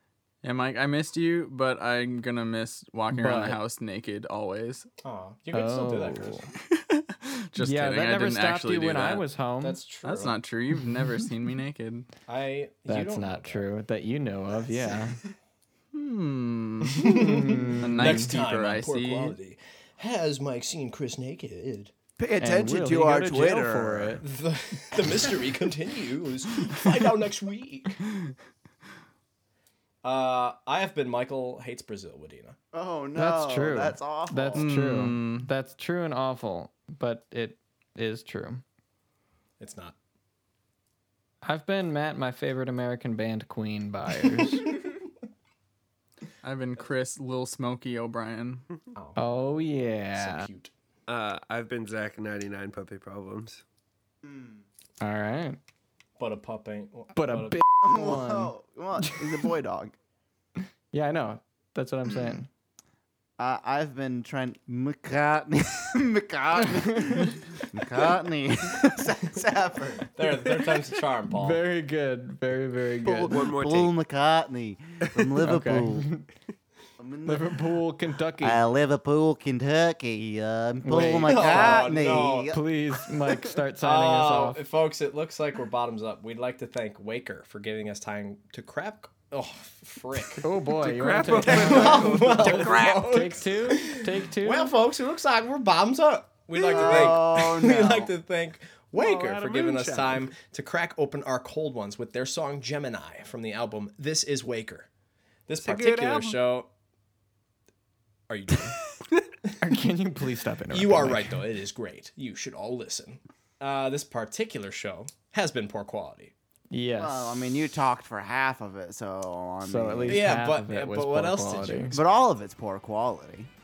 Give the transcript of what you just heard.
Yeah, Mike, I missed you, but I'm gonna miss walking around But- the house naked always. Aw, you can still do that. Chris. Oh. Just yeah, kidding. that I never didn't stopped actually you do when I that. was home. That's true. That's not true. You've never seen me naked. I. you That's don't know not that. true that you know of. Yeah. Hmm. A Next nice time, deeper, I on poor see. quality. Has Mike seen Chris naked? Pay And will he go to jail for it? The, the mystery continues. Find out next week. Uh, I have been Michael hates Brazil, Wadena. Oh no, That's true. That's awful. That's true. Mm. That's true and awful, but it is true. It's not. I've been Matt, my favorite American band, Queen Buyers. I've been Chris Lil Smokey O'Brien. oh yeah. So cute. Uh, I've been Zach ninety nine puppy problems. All right. But a pup ain't. But a big one. Whoa, come on. He's a boy dog. Yeah, I know. That's what I'm saying. Uh, I've been trying McCartney, McCartney, McCartney, Sapper, There, there times the charm, Paul. Very good. Very, very good. One more Paul McCartney from Liverpool. Okay. I'm in Liverpool. Liverpool, Kentucky. Uh, Liverpool, Kentucky. Um, Paul Wait. Oh, McCartney. no. Please, Mike, start signing us Oh, off. folks, it looks like we're bottoms up. We'd like to thank Waker for giving us time to crap. Oh, frick. Oh, Oh boy, you wanna take, crap to crap. take two, take two. Well, folks, it looks like we're bottoms up. We'd like to thank. Oh, We'd no. like to thank Oh, Waker out for of giving us moonshine. time to crack open our cold ones with their song Gemini from the album This Is Waker. This a good particular album. show. Are you? Can you please stop interrupting? You are Mike? right, though. It is great. You should all listen. Uh, this particular show has been poor quality. Yes. Well, I mean, you talked for half of it, so I mean, so at least Yeah, half but- of it yeah, was but what poor else did you quality. but all of it's poor quality.